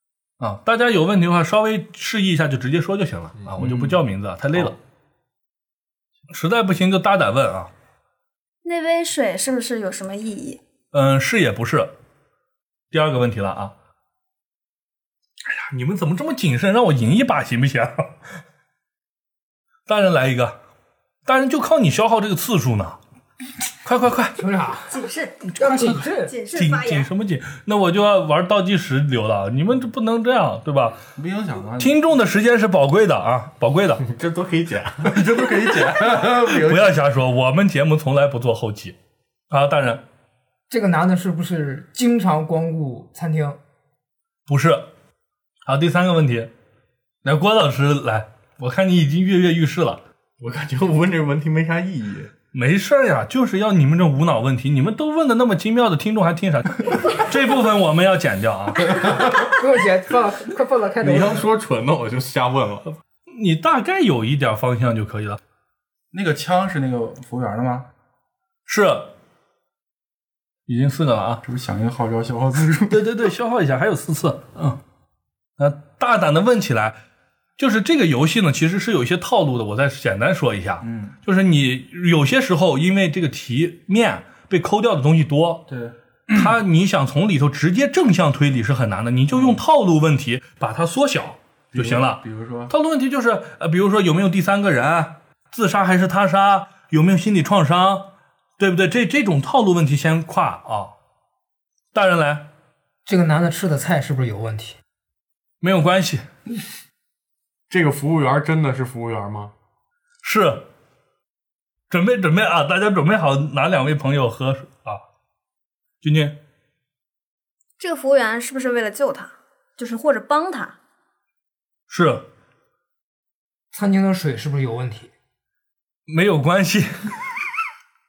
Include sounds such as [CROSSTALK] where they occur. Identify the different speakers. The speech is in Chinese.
Speaker 1: 啊，大家有问题的话，稍微示意一下就直接说就行了啊，我就不叫名字啊，太累了。实在不行就大胆问啊，
Speaker 2: 那杯水是不是有什么意义？
Speaker 1: 嗯，是也不是。第二个问题了啊！哎呀，你们怎么这么谨慎？让我赢一把行不行？ [LAUGHS] 大人来一个，大人就靠你消耗这个次数呢。快快快，
Speaker 3: 凭啥？
Speaker 2: 谨慎，
Speaker 3: 要谨慎。
Speaker 2: 谨慎
Speaker 1: 紧
Speaker 2: 发
Speaker 1: 紧
Speaker 2: 言。
Speaker 1: 什么紧？那我就要玩倒计时流了。你们这不能这样，对吧？
Speaker 4: 没影响啊的，
Speaker 1: 听众的时间是宝贵的啊，宝贵的，
Speaker 5: [LAUGHS] 这都可以剪。
Speaker 4: 这都可以剪。
Speaker 1: 不要瞎说。我们节目从来不做后期啊，大人
Speaker 3: 这个男的是不是经常光顾餐厅？
Speaker 1: 不是。好，第三个问题，来郭老师来，我看你已经跃跃欲试了。
Speaker 5: 我感觉我问这个问题没啥意义。
Speaker 1: 没事儿呀，就是要你们这无脑问题，你们都问的那么精妙的，听众还听啥？这部分我们要剪掉啊！
Speaker 3: 给我姐放 [LAUGHS] 了，快放到开头
Speaker 5: 你。要说蠢的，我就瞎问了。
Speaker 1: 你大概有一点方向就可以了。
Speaker 4: 那个枪是那个服务员的吗？
Speaker 1: 是，已经四个了啊！
Speaker 4: 这不是响应号召消耗自助？
Speaker 1: 对对对，消耗一下，还有四次。嗯，那大胆的问起来，就是这个游戏呢，其实是有一些套路的，我再简单说一下。
Speaker 4: 嗯，
Speaker 1: 就是你有些时候因为这个题面被抠掉的东西多，
Speaker 4: [LAUGHS] 对，
Speaker 1: 它你想从里头直接正向推理是很难的，你就用套路问题把它缩小就行了。
Speaker 4: 比如说，
Speaker 1: 套路问题就是呃，比如说有没有第三个人，啊自杀还是他杀，有没有心理创伤，对不对？这这种套路问题先跨啊。大人来
Speaker 3: 这个男的吃的菜是不是有问题？
Speaker 1: 没有关系，
Speaker 5: 这个服务员真的是服务员吗？
Speaker 1: 是准备准备啊，大家准备好哪两位朋友喝水啊？君君
Speaker 2: 这个服务员是不是为了救他，就是或者帮他？
Speaker 1: 是
Speaker 3: 餐厅的水是不是有问题？
Speaker 1: 没有关系， [LAUGHS]